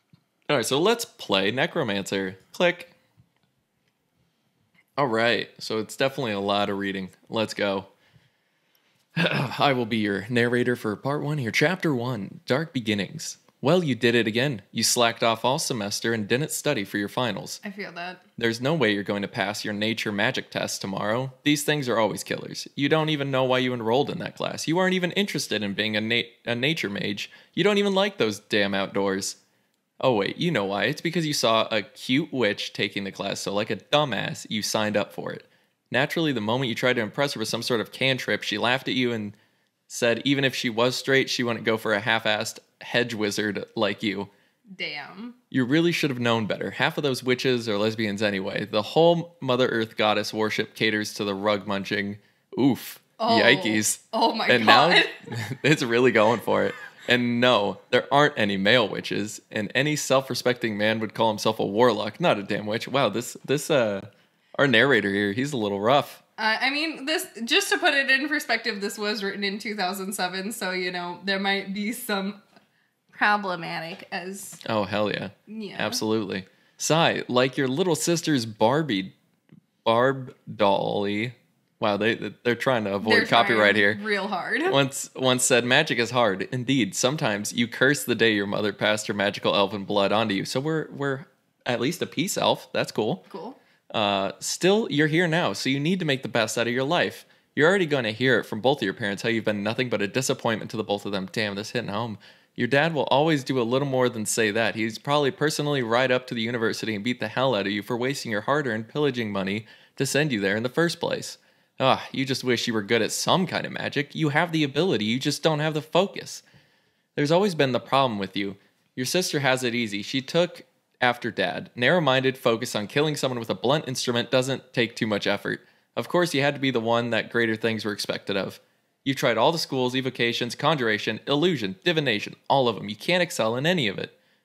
All right, so let's play Necromancer. Click. All right, so it's definitely a lot of reading. Let's go. I will be your narrator for part one here. Chapter one Dark Beginnings. Well, you did it again. You slacked off all semester and didn't study for your finals. I feel that. There's no way you're going to pass your nature magic test tomorrow. These things are always killers. You don't even know why you enrolled in that class. You aren't even interested in being a, na- a nature mage. You don't even like those damn outdoors. Oh, wait, you know why. It's because you saw a cute witch taking the class, so like a dumbass, you signed up for it. Naturally, the moment you tried to impress her with some sort of cantrip, she laughed at you and said even if she was straight, she wouldn't go for a half assed hedge wizard like you. Damn. You really should have known better. Half of those witches are lesbians anyway. The whole Mother Earth goddess worship caters to the rug munching. Oof. Oh. Yikes. Oh my and god. And now it's really going for it. And no, there aren't any male witches, and any self-respecting man would call himself a warlock, not a damn witch. Wow, this this uh our narrator here, he's a little rough. Uh, I mean, this just to put it in perspective, this was written in 2007, so you know there might be some problematic as Oh hell yeah. yeah. Absolutely. Sigh, like your little sister's Barbie Barb Dolly. Wow, they they're trying to avoid They're copyright here. real hard. Once once said magic is hard. Indeed, sometimes you curse the day your mother passed her magical elven blood onto you. So we're we're at least a peace elf. That's cool. Cool. Uh, still, you're here now, so you need to make the best out of your life. You're already going to hear it from both of your parents how you've been nothing but a disappointment to the both of them. Damn, this hitting home. Your dad will always do a little more than say that. He's probably personally ride up to the university and beat the hell out of you for wasting your hard earned pillaging money to send you there in the first place. Ah, you just wish you were good at some kind of magic. You have the ability, you just don't have the focus. There's always been the problem with you. Your sister has it easy. She took after dad. Narrow minded focus on killing someone with a blunt instrument doesn't take too much effort. Of course, you had to be the one that greater things were expected of. You've tried all the schools, evocations, conjuration, illusion, divination, all of them. You can't excel in any of it.